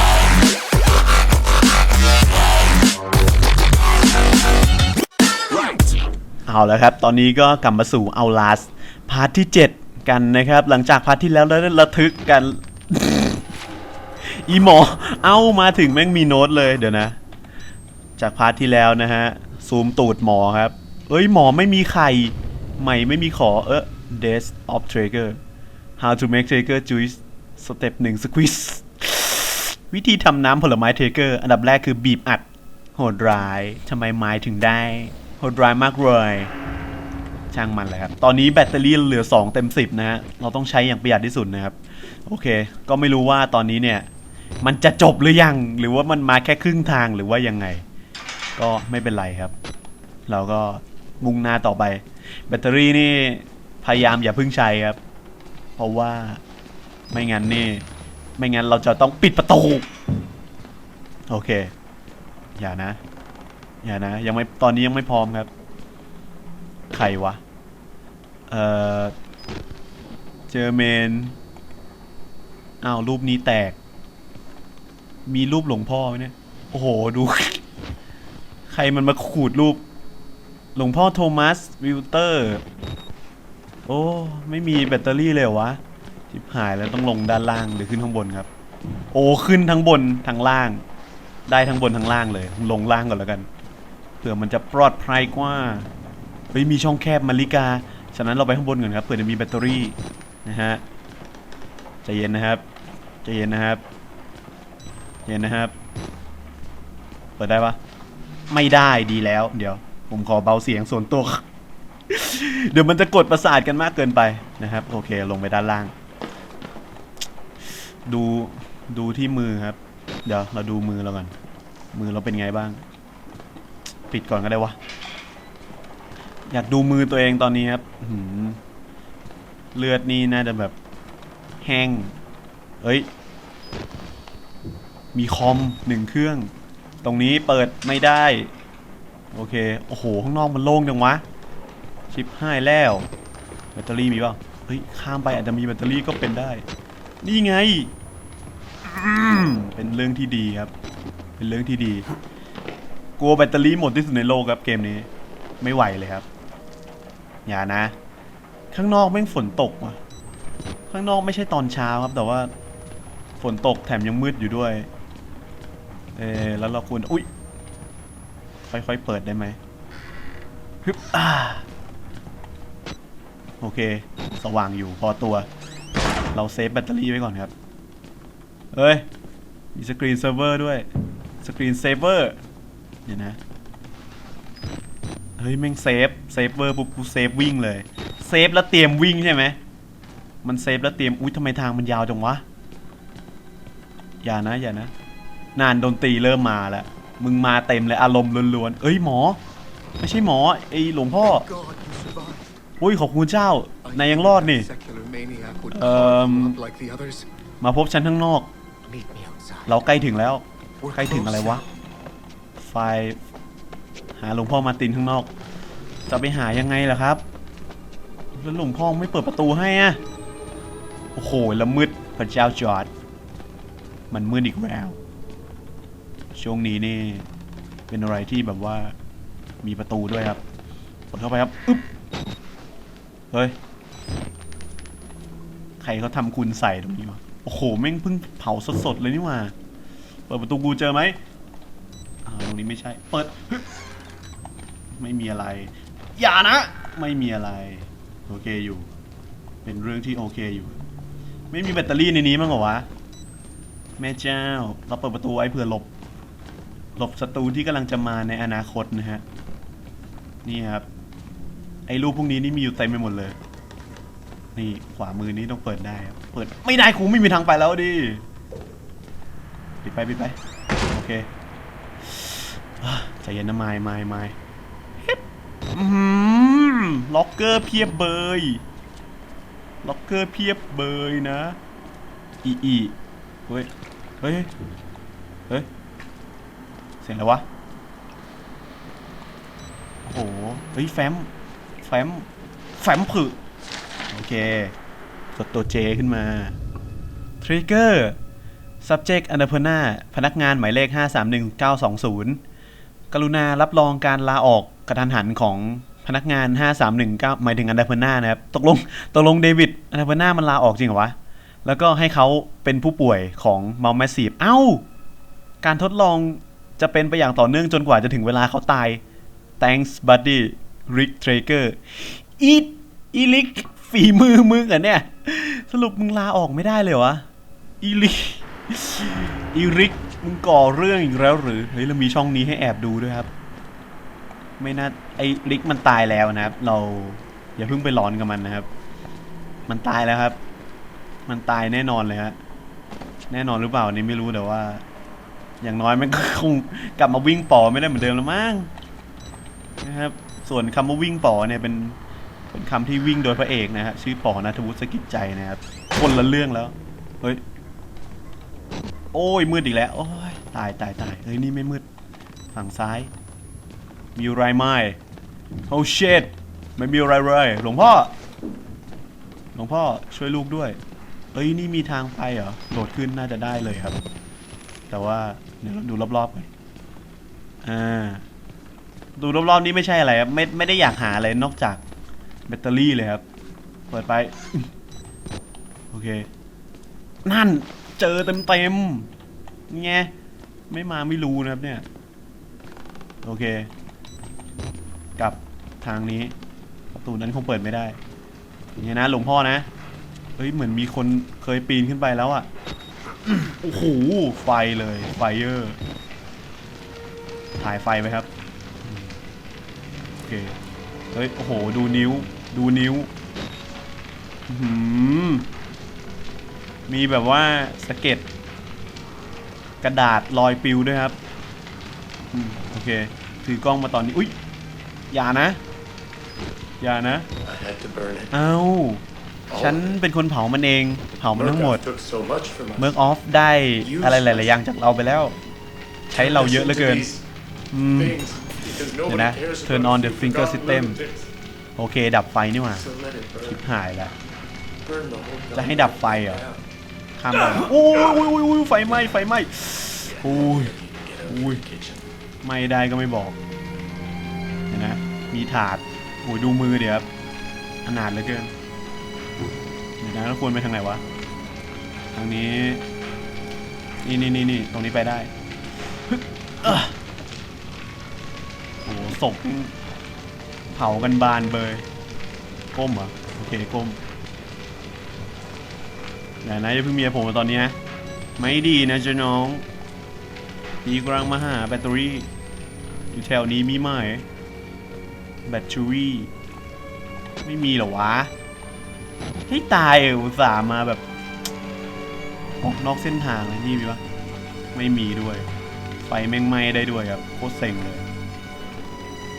เอาแล้วครับ ตอนนี้ก็กลับมาสู่เอาลาสพาร์ทที่ 7 กันนะครับ หลังจากพาร์ทที่แล้วเราได้ระทึกกัน อีหมอ เอ้ามาถึงแม่งมีโน้ตเลยเดี๋ยวนะ จากพาร์ทที่แล้วนะฮะ ซูมตูดหมอครับ เอ้ยหมอไม่มีไข่ใหม่ไม่มีขอเออ death of trigger how to make trigger juice สเต็ปหนึ่ง squeeze วิธีทำน้ำผลไม้เทเกอร์ อันดับแรกคือบีบอัด โหดร้ายทำไมไม้ถึงได้ โหดร้ายมากเลย ช่างมันเลยครับ ตอนนี้แบตเตอรี่เหลือ 2 เต็ม 10 นะฮะ เราต้องใช้อย่างประหยัดที่สุดนะครับ โอเค ก็ไม่รู้ว่าตอนนี้เนี่ย มันจะจบหรือยัง หรือว่ามันมาแค่ครึ่งทางหรือว่ายังไง ก็ไม่เป็นไรครับ เราก็มุ่งหน้าต่อไป แบตเตอรี่นี่พยายามอย่าเพิ่งใช้ครับ เพราะว่าไม่งั้นนี่ ไม่งั้นเราจะต้องปิดประตู โอเค อย่านะ อย่านะ ยังไม่ ตอนนี้ยังไม่พร้อมครับ ใครวะ อ่อ เจอเมน อ้าวรูปนี้แตก มีรูปหลวงพ่อไหมเนี่ย โอ้โห ดู ใครมันมาขูดรูป หลวงพ่อโทมัส วิลเตอร์ โอ้ ไม่มีแบตเตอรี่เลยเหรอวะทิบหายแล้วต้องลงด้านล่างหรือขึ้นข้างบนครับ โอ้ ขึ้นทั้งบนทั้งล่าง ได้ทั้งบนทั้งล่างเลย ลงล่างก่อนแล้วกัน เผื่อมันจะปลอดภัยกว่า เฮ้ยมีช่องแคบมาริกา ฉะนั้นเราไปข้างบนก่อนครับเผื่อจะมีแบตเตอรี่นะฮะใจเย็นนะครับใจเย็นนะครับเย็นนะครับ เปิดได้ปะไม่ได้ดีแล้ว เดี๋ยว ผมขอเบาเสียงส่วนตัว เดี๋ยวมันจะกดประสาทกันมากเกินไปนะครับ โอเค ลงไปด้านล่าง ดูดูที่มือครับ เดี๋ยวเราดูมือเราก่อนมือเราเป็นไงบ้าง ปิดก่อนก็ได้วะ อยากดูมือตัวเองตอนนี้ครับหือเลือดนี่น่าจะแบบแห้ง เอ้ย มีคอมหนึ่งเครื่อง ตรงนี้เปิดไม่ได้ โอเค โอ้โห ข้างนอกมันโล่งจังวะ ชิปให้แล้ว แบตเตอรี่มีป่าเฮ้ย ข้ามไปอาจจะมีแบตเตอรี่ก็เป็นได้ นี่ไง เป็นเรื่องที่ดีครับ เป็นเรื่องที่ดี กลัวแบตเตอรี่หมดที่สุดในโลกครับเกมนี้ ไม่ไหวเลยครับ อย่านะ ข้างนอกแม่งฝนตกว่ะ ข้างนอกไม่ใช่ตอนเช้าครับ แต่ว่า ฝนตกแถมยังมืดอยู่ด้วย เออแล้วเราควรอุ้ยค่อยๆเปิดได้ไหมฮึบอ่าโอเค สว่างอยู่พอตัว เราเซฟแบตเตอรี่ไว้ก่อนครับเฮ้ย มีสกรีนเซิร์ฟเวอร์ด้วย สกรีนเซฟเวอร์เดี๋ยนะ ฮ้ยแม่งเซฟเซฟเวอร์ปุ๊บกูเซฟวิ่งเลยเซฟแล้วเตรียมวิ่งใช่ไหมมันเซฟแล้วเตรียมอุ้ยทำไมทางมันยาวจังวะอย่านะอย่านะ นานดนตรีเริ่มมาแล้วมึงมาเต็มเลยอารมณ์ล้วนๆเอ้ยหมอ ไม่ใช่หมอไอหลวงพ่อ God, you survived. อุ้ยขอบคุณเจ้านายยังรอดนี่ Secular maniac would Um, carve you up like the others. มาพบฉันข้างนอก Meet me outside. เราใกล้ถึงแล้ว We're ใกล้ถึง close อะไรวะ now. ไฟล์ หาหลวงพ่อมาตินข้างนอก จะไปหายังไงล่ะครับ แล้วหลวงพ่อไม่เปิดประตูให้อะโอ้โหแล้วมืดพระเจ้าจอด มันมืดอีกแล้ว ช่วงนี้นี่ เป็นอะไรที่แบบว่ามีประตูด้วยครับกดเข้าไปครับอึ๊บเฮ้ย ใครเขาทำคุณใส่ตรงนี้วะโอ้โห แม่งเพิ่งเผาสดๆเลยนี่ว่า เปิดประตูกูเจอไหมอ่าตรงนี้ไม่ใช่ เปิด ไม่มีอะไร อย่านะ ไม่มีอะไร โอเคอยู่ เป็นเรื่องที่โอเคอยู่ ไม่มีแบตเตอรี่ในนี้มั้งเหรอวะ แม่เจ้า เราเปิดประตูไว้เผื่อหลบ หลบศัตรูที่กำลังจะมาในอนาคตนะฮะ นี่ครับ ไอ้รูปพวกนี้นี่มีอยู่เต็มไปหมดเลย นี่ขวามือนี้ต้องเปิดได้ครับเปิดไม่ได้ครูไม่มีทางไปแล้วดิ ปิดไปปิดไป โอเคใจเย็นนะไม้ไม้ไม้ อื้อหือล็อกเกอร์เพียบเบย ล็อกเกอร์เพียบเบยนะ อีอีเฮ้ย เฮ้ย เฮ้ย เสียงอะไรวะ โอ้โห เฮ้ย แฟมแฟมแฟมผึโอเค กดตัวเจขึ้นมา Trigger Subject a n d e r p e r n a พนักงานหมายเลข 531920 กรุณารับรองการลาออก กระทันหันของพนักงาน 5319 หมายถึงอันเดอร์เพอร์นานะครับ ตกลงตกลงเดวิดอันเดอร์เพอร์นามันลาออกจริงเหรอวะ แล้วก็ให้เขาเป็นผู้ป่วยของมัลแมสซีฟเอ้า การทดลองจะเป็นไปอย่างต่อเนื่องจนกว่าจะถึงเวลาเขาตาย thanks buddy Rick Traeger อีอีลิกฝีมือมึงอะเนี่ย สรุปมึงลาออกไม่ได้เลยวะอีลิกอีริกมึงก่อเรื่องอีกแล้วหรือเฮ้ยเรามีช่องนี้ให้แอบดูด้วยครับ ไม่น่าไอ้ริกมันตายแล้วนะครับ เราอย่าเพิ่งไปร้อนกับมันนะครับ มันตายแล้วครับ มันตายแน่นอนเลยฮะแน่นอนหรือเปล่านนี่ไม่รู้แต่ว่า อย่างน้อยมันก็คงกลับมาวิ่งป่อไม่ได้เหมือนเดิมแล้วมั้งนะครับ ส่วนคำว่าวิ่งป่อเนี่ยเป็นเป็นคำที่วิ่งโดยพระเอกนะฮะชื่อป่อนัทวุฒิสกิจใจนะครับคนละเรื่องแล้วเฮ้ยโอ้ยมืดอีกแล้วโอ้ยตายตายตายเฮ้ยนี่ไม่มืดฝั่งซ้าย มีอะไรไหมโอ้เชดไม่มีอะไรเลยหลวงพ่อ หลวงพ่อช่วยลูกด้วย เอ้ยนี่มีทางไปเหรอโหลดขึ้นน่าจะได้เลยครับ แต่ว่าเดี๋ยวเราดูรอบๆกันอ่าดูรอบๆนี้ไม่ใช่อะไรครับไม่ไม่ได้อยากหาอะไรนอกจากแบตเตอรี่เลยครับ เปิดไป โอเค นั่นเจอเต็มเต็มๆไงไม่มาไม่รู้นะครับเนี่ย โอเค ทางนี้ ประตูนั้นคงเปิดไม่ได้อย่างนี้นะหลวงพ่อนะเฮ้ยเหมือนมีคนเคยปีนขึ้นไปแล้วอะ่ะโอ้โหไฟเลยไฟเออร์ถ่ายไฟไหมครับโอเคเฮ้ยโอ้โหดูนิ้ว ดูนิ้วหือมีแบบว่าสะเก็ดกระดาษลอยปิวด้วยครับโอเค ถือกล้องมาตอนนี้ อุ้ยอย่านะ อย่านะ I had to burn it. เอ้า ฉันเป็นคนเผามันเอง เผามันทั้งหมด Murkoff took so much from us. เมิร์กออฟได้อะไรหลายๆอย่างจากเราไปแล้ว ใช้เราเยอะเหลือเกิน These อืม things, because nobody know, cares turn about on the you finger forgotten system. lunatics. โอเค ดับไฟนี่หว่า So let it ชิบ burn. หายแล้ว Burn the whole จะให้ dump ดับไฟเหรอ down. ข้ามไปโอ้ยโอ้ยโอ้ยโอ้ยไฟไหม้ ไฟไหม้โอ้ย Get out of Ui. the kitchen. ไม่ได้ก็ไม่บอกเห็นนะ มีถาด โอ้ยดูมือเดี๋ยวครับอนาถเหลือเกินเดี๋ยวนะเราควรไปทางไหนวะ ทางนี้ นี่นี่นี่นี่ตรงนี้ไปได้ฮึบอะโอ้โหศพเผากันบานเบยก้มเหรอ โอเคก้มอย่านะอย่าเพิ่งเมียผมตอนนี้นะไม่ดีนะเจ้าน้องพี่กำลังมหาแบตเตอรี่ อยู่แถวนี้มีไหม แบตเตอรี่ ไม่มีเหรอวะ ให้ตายเออุตส่าห์มาแบบ ออกนอกเส้นทางเลยนี่มีปะไม่มีด้วย ไฟแม่งไหม้ได้ด้วยครับโคตรเซ็งเลย